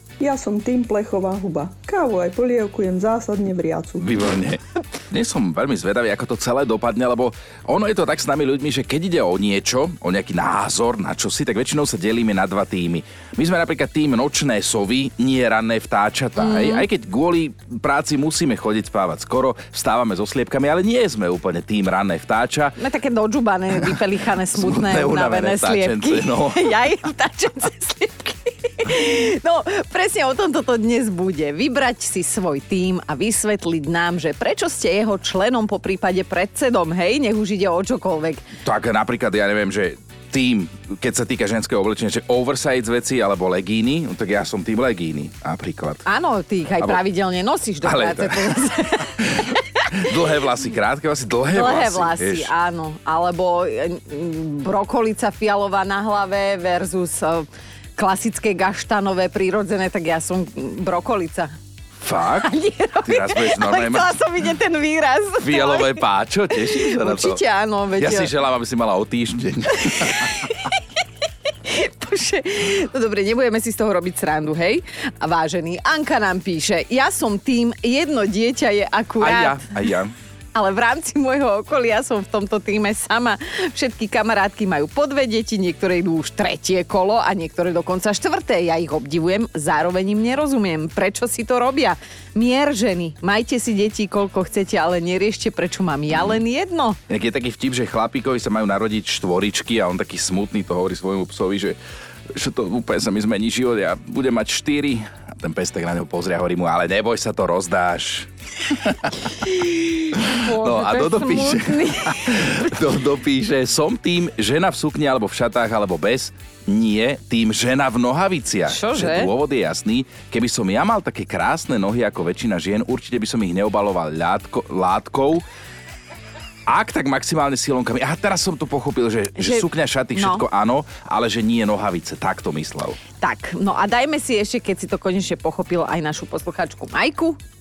Ja som tým plechová huba. Kávu aj polievku jem zásadne vriacu. Výborne. Dnes som veľmi zvedavý, ako to celé dopadne, lebo ono je to tak s nami ľuďmi, že keď ide o niečo, o nejaký názor na čosi, tak väčšinou sa delíme na dva týmy. My sme napríklad tým nočné sovy, nie ranné vtáčatá. Mm. Aj, aj keď kvôli práci musíme chodiť spávať skoro, vstávame so sliepkami, ale nie sme úplne tým ranné vtáča. No také dožubané, vypelichané, smutné, Smutné, unavené unavené vtáčence, sliepky. no. Jaj, vtáčence sliepky. No, presne o tom toto dnes bude. Vybrať si svoj tím a vysvetliť nám, že prečo ste jeho členom, po prípade predsedom, hej, nech už ide o čokoľvek. Tak napríklad, ja neviem, že tým, keď sa týka ženského oblečenia, že oversize veci alebo legíny, no tak ja som tým legíny, napríklad. Áno, ty ich aj Alebo- pravidelne nosíš do Ale práce. to- Dlhé vlasy, krátke vlasy, dlhé, Dlhé vlasy. vlasy, vieš. áno. Alebo e, m, brokolica fialová na hlave versus e, klasické gaštanové, prírodzené, tak ja som brokolica. Fakt? Ty raz budeš normálne mať som vidieť ten výraz. fialové páčo, tešíš sa na to? Určite áno, veď... Ja si želám, aby si mala o týždeň. Bože. No dobre, nebudeme si z toho robiť srandu, hej? A vážený, Anka nám píše, ja som tým, jedno dieťa je Aj ja, akurát, aj ja. Ale v rámci môjho okolia som v tomto týme sama. Všetky kamarátky majú po dve deti, niektoré idú už tretie kolo a niektoré dokonca štvrté. Ja ich obdivujem, zároveň im nerozumiem. Prečo si to robia? Mier ženy, majte si deti koľko chcete, ale neriešte, prečo mám ja len jedno. Inak je taký vtip, že chlapíkovi sa majú narodiť štvoričky a on taký smutný to hovorí svojmu psovi, že že to úplne sa mi zmení život, ja budem mať štyri. A ten pes tak na neho pozrie a hovorí mu, ale neboj sa, to rozdáš. No a Dodo píše, Dodo píše, som tým žena v sukni alebo v šatách alebo bez, nie tým žena v nohaviciach. Čože? Že dôvod je jasný. Keby som ja mal také krásne nohy ako väčšina žien, určite by som ich neobaloval ľátko, látkou, ak, tak maximálne silonkami. A teraz som to pochopil, že, že, že sukňa, šaty, všetko no. áno, ale že nie nohavice. Tak to myslel. Tak, no a dajme si ešte, keď si to konečne pochopil, aj našu posluchačku Majku.